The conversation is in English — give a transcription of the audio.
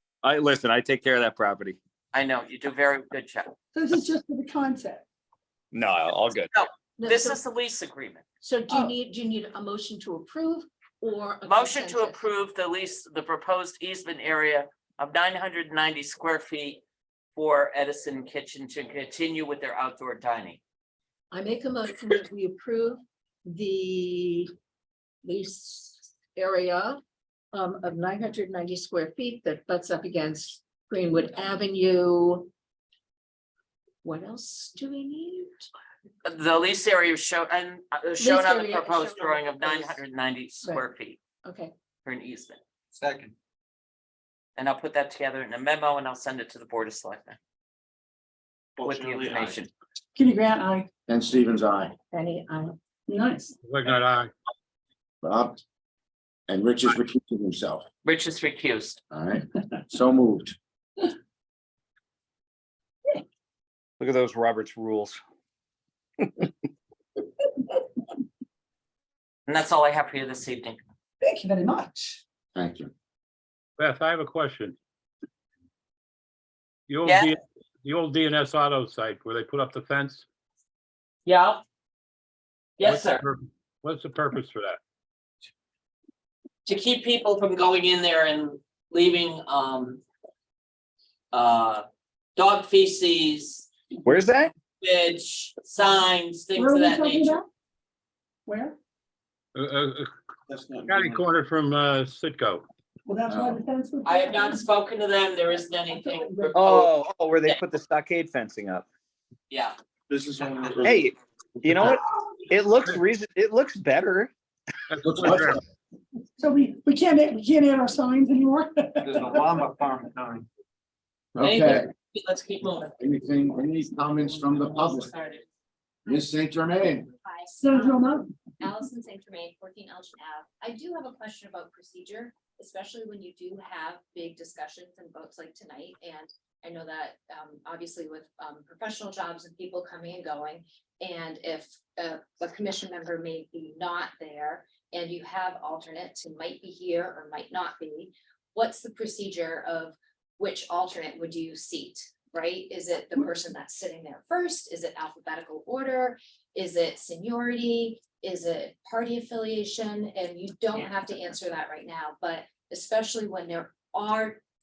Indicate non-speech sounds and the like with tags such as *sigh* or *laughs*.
I, listen, I take care of that property. I know, you do very good job. This is just for the concept. No, all good. No, This so- is the lease agreement. So do you Oh. need, do you need a motion to approve or? a Motion to consensus? approve the lease, the proposed easement area of nine hundred and ninety square feet for Edison Kitchen to continue with their outdoor dining. I make a motion that we approve the lease area um, of nine hundred ninety square feet that butts up against Greenwood Avenue. What else do we need? The lease area is shown, and uh, shown on the area is proposed shown on drawing the of nine proposed- hundred and ninety square feet Okay, for an easement. Second. And I'll put that together in a memo and I'll send it to the Board of Selectmen with the Fortunately, I- information. Kitty Grant, I, And Stevens, I, any, uh, nice. Wagner, aye. Bob. And Rich is recusing himself. Rich is recused. All right, so moved. Look at those Roberts rules. And that's all I have for you this evening. Thank you very much. Thank you. Beth, I have a question. The old, Yeah. D- the old DNS auto site where they put up the fence? Yeah. Yes, what's the sir. pur- What's the purpose for that? to keep people from going in there and leaving, um. Uh, dog feces, Where's that? bitch, signs, things Where are of we that talking nature. about? Where? Uh, uh, uh, That's not- County corner from uh, Sitco. Well, that's why the fence was. I have not spoken to them, there isn't anything. proposed. Oh, oh, where they put the stockade fencing up. Yeah, This is one. of those- Hey, you know what? It looks reason, it looks better. That's Looks what's there. So we, we can't, add- we can't add our signs anymore? *laughs* There's a llama farm in town. Okay, let's keep moving. anything, any comments from the public? Miss St. Germain, Hi, So, um, no, no. Allison St. Germain, fourteen Elgin Ave. I do have a question about procedure, especially when you do have big discussions and votes like tonight. And I know that, um, obviously with, um, professional jobs and people coming and going. And if a, a commission member may be not there and you have alternates who might be here or might not be, what's the procedure of which alternate would you seat, right? Is it the person that's sitting there first? Is it alphabetical order? Is it seniority? Is it party affiliation? And you don't have to answer that right now, but especially when there are